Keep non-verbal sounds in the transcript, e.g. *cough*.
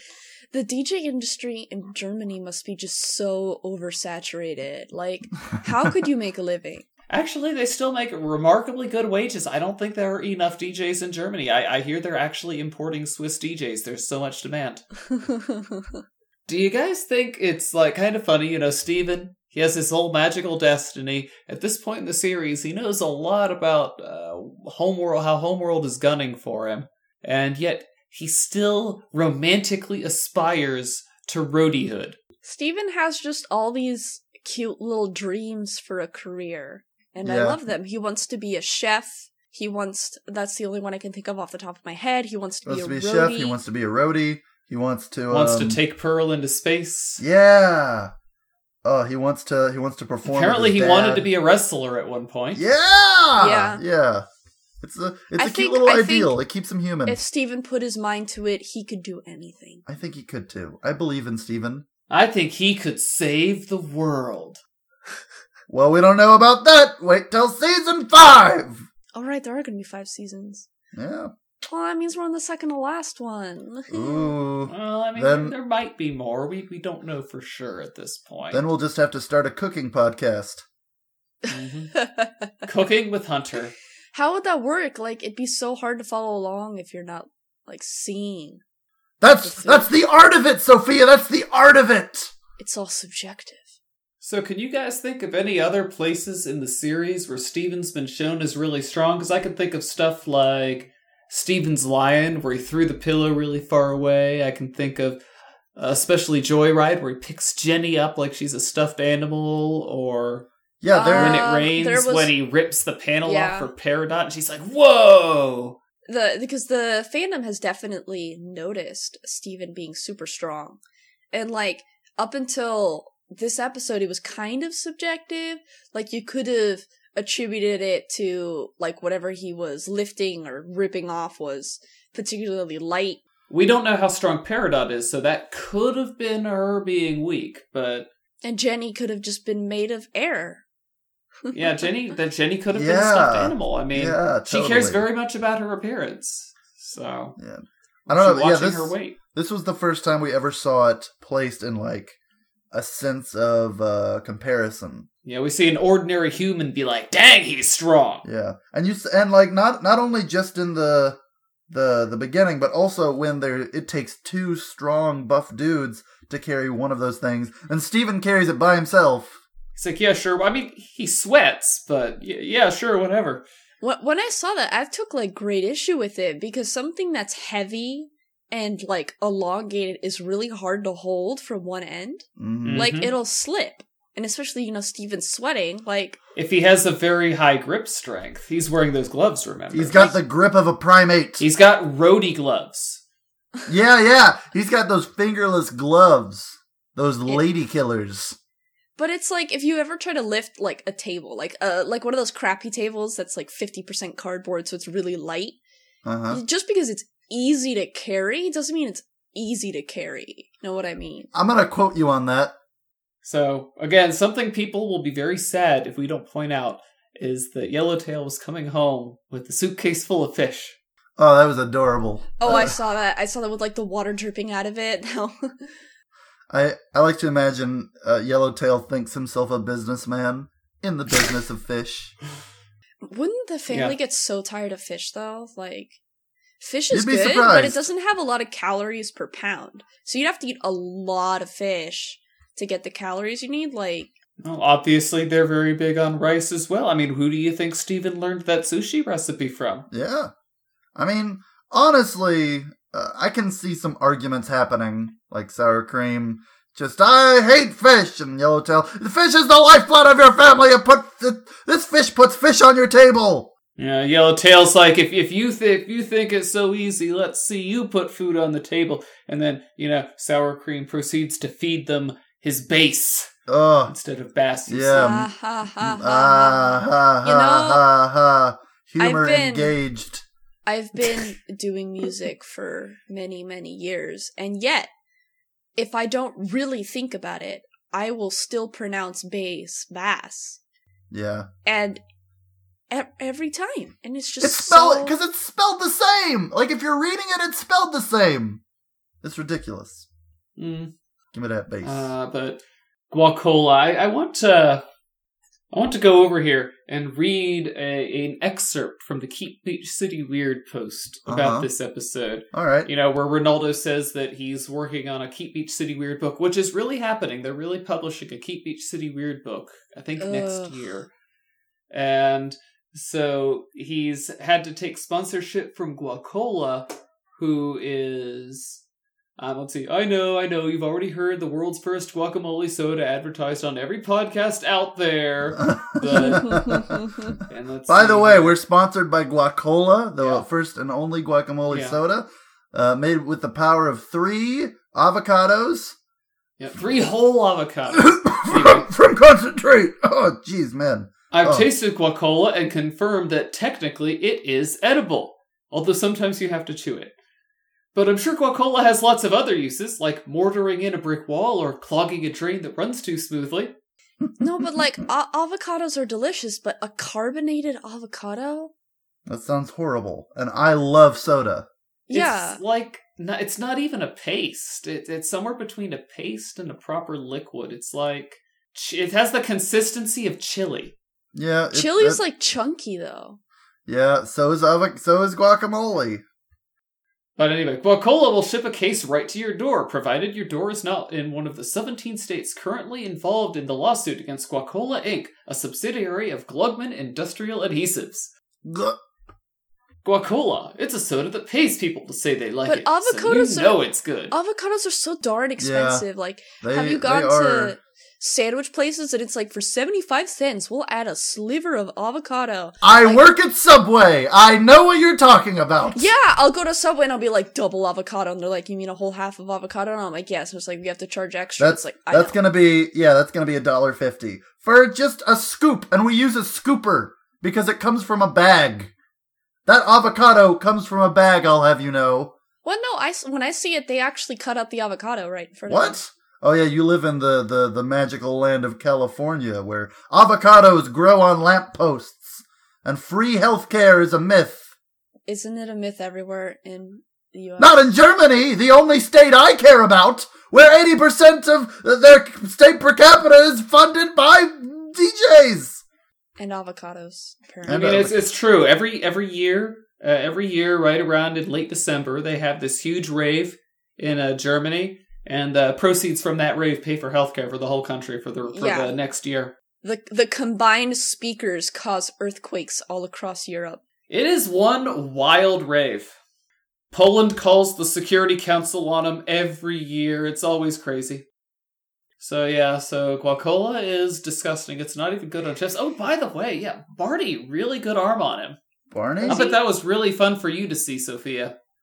The DJ industry in Germany must be just so oversaturated. Like, how could you make a living? *laughs* Actually, they still make remarkably good wages. I don't think there are enough DJs in Germany. I, I hear they're actually importing Swiss DJs. There's so much demand. Do you guys think it's like kind of funny, you know, Steven, he has his whole magical destiny. At this point in the series, he knows a lot about uh, homeworld, how homeworld is gunning for him, and yet he still romantically aspires to roadiehood. Steven has just all these cute little dreams for a career, and I Yeah. love them. He wants to be a chef. He wants, that's the only one I can think of off the top of my head. He wants to He wants to be be a a roadie. chef. He wants to be a roadie. He wants to Wants um, to take Pearl into space. Yeah. Oh, he wants to. He wants to perform. with Apparently, he his wanted dad. to be a wrestler at one point. Yeah. Yeah. Yeah. It's a it's I a cute think- little I think ideal. It keeps him human. if Steven put his mind to it, he could do anything. I think he could too. I believe in Steven. I think he could save the world. Well, we don't know about that. Wait till season five. All right, there are going to be five seasons. Yeah. Well, that means we're on the second to last one. Ooh. Well, I mean, Then- there might be more. We we don't know for sure at this point. Then we'll just have to start a cooking podcast. Mhm. *laughs* Cooking with Hunter. How would that work? Like, it'd be so hard to follow along if you're not, like, seeing. That's That's it. that's the art of it, Sophia. That's the art of it. It's all subjective. So, can you guys think of any other places in the series where Steven's been shown as really strong? Because I can think of stuff like Steven's Lion, where he threw the pillow really far away. I can think of uh, especially Joyride, where he picks Jenny up like she's a stuffed animal, or Yeah. There. when Uh, it there rains, was- when he rips the panel Yeah. off for Peridot, and she's like, "Whoa!" The because the fandom has definitely noticed Steven being super strong. And like up until this episode it was kind of subjective. Like you could have attributed it to like whatever he was lifting or ripping off was particularly light. We don't know how strong Peridot is, so that could have been her being weak. But And Jenny could have just been made of air. *laughs* yeah, Jenny, that Jenny could have been a Yeah. stuffed animal. I mean, yeah. She totally. cares very much about her appearance. So I don't she's know. but Yeah. watching This, her weight. this was the first time we ever saw it placed in like a sense of uh comparison. Yeah, we see an ordinary human be like, "Dang, he's strong." Yeah, and you s- and like not not only just in the the the beginning, but also when there it takes two strong buff dudes to carry one of those things, and Steven carries it by himself. He's like, "Yeah, sure." I mean, he sweats, but y- yeah, sure, whatever. Wh- When I saw that, I took like great issue with it because something that's heavy and like elongated is really hard to hold from one end. Mhm. Like Mhm. it'll slip, and especially you know Steven's sweating. Like If he has a very high grip strength, he's wearing those gloves. Remember, He's got the grip of a primate. he's got roadie gloves. yeah, yeah. He's got those fingerless gloves. Those lady killers. But it's like if you ever try to lift like a table, like uh like one of those crappy tables that's like fifty percent cardboard, so it's really light. Uh huh. Just because it's easy to carry doesn't mean it's easy to carry. Know what I mean? I'm gonna quote you on that. So again, something people will be very sad if we don't point out is that Yellowtail was coming home with a suitcase full of fish. Oh, that was adorable. Oh, I Uh, saw that. I saw that with like the water dripping out of it. *laughs* I I like to imagine uh, Yellowtail thinks himself a businessman in the business of fish. Wouldn't the family Yeah. get so tired of fish though? Like, fish You'd is be good, but it surprised. doesn't have a lot of calories per pound. So you'd have to eat a lot of fish to get the calories you need. Like, Well, obviously they're very big on rice as well. I mean, who do you think Steven learned that sushi recipe from? Yeah, I mean, honestly, uh, I can see some arguments happening, like sour cream. Just I hate fish and Yellowtail. The fish is the lifeblood of your family. It put th- this fish puts fish on your table. Yeah, Yellowtail's like if if you th- if you think it's so easy, let's see you put food on the table, and then you know sour cream proceeds to feed them his base Ugh. instead of basses. Yeah. Um, ah, ha, ha, ha, Ah, ha. ha, You ha, know, ha, ha. Humor I've been- engaged. I've *laughs* been doing music for many, many years, and yet, if I don't really think about it, I will still pronounce bass bass, Yeah. and e- every time, and it's just it's spelled so- because it's spelled the same. Like if you're reading it, it's spelled the same. It's ridiculous. Mm, Give me that bass. uh, but guacola, I, I want to I want to go over here and read a, an excerpt from the Keep Beach City Weird post about Uh-huh. this episode. All right. you know, where Ronaldo says that he's working on a Keep Beach City Weird book, which is really happening. They're really publishing a Keep Beach City Weird book, I think, next Ugh. year. And so he's had to take sponsorship from Guacola, who is. Um, let's see. I know, I know. You've already heard the world's first guacamole soda advertised on every podcast out *laughs* there. *laughs* But- And let's By the see. way, we're sponsored by Guacola, the Yeah. first and only guacamole Yeah. soda, uh, made with the power of three avocados yeah, three whole avocados. *laughs* from, *coughs* from concentrate. Oh, jeez, man. I've Oh. tasted guacola and confirmed that technically it is edible, although sometimes you have to chew it. But I'm sure guacola has lots of other uses, like mortaring in a brick wall or clogging a drain that runs too smoothly. no, but like a- avocados are delicious, but a carbonated avocado, That sounds horrible. And I love soda. yeah, It's like, not, it's not even a paste. It, it's somewhere between a paste and a proper liquid. It's like, ch- it has the consistency of chili. Yeah, it- chili is that- like chunky though. yeah. So is avo- so is guacamole. But anyway, Guacola will ship a case right to your door, provided your door is not in one of the 17 states currently involved in the lawsuit against Guacola Inc., a subsidiary of Glugman Industrial Adhesives. Gl- Guacola, it's a soda that pays people to say they like But it. so avocados you are- know it's good. Avocados are so darn expensive. Like, They, have you they gone are- to sandwich places and it's like for seventy five cents we'll add a sliver of avocado? I Like- work at Subway. I know what you're talking about. Yeah, I'll go to Subway and I'll be like double avocado, and they're like, "You mean a whole half of avocado?" And I'm like, "Yes." And it's like we have to charge extra. That's it's like I that's know. gonna be yeah, that's gonna be a dollar fifty for just a scoop, and we use a scooper because it comes from a bag. That avocado comes from a bag. I'll have you know. Well, no, I s- when I see it, they actually cut out the avocado right in front of me. What? Oh yeah, you live in the the the magical land of California where avocados grow on lampposts, and free healthcare is a myth. Isn't it a myth everywhere in the U.S.? Not in Germany, the only state I care about, where 80% of their state per capita is funded by DJs. and avocados. Apparently. I mean, it's, it's true. Every every year, uh, every year, right around in late December, they have this huge rave in uh, Germany, and uh, proceeds from that rave pay for healthcare for the whole country for the for Yeah. the next year. the the combined speakers cause earthquakes all across Europe. It is one wild rave. Poland calls the Security Council on them every year. It's always crazy. So yeah, so guacola is disgusting. It's not even good on chefs. Oh, by the way, yeah, Barty really good arm on him. Barney? I Is he? bet that was really fun for you to see, Sophia.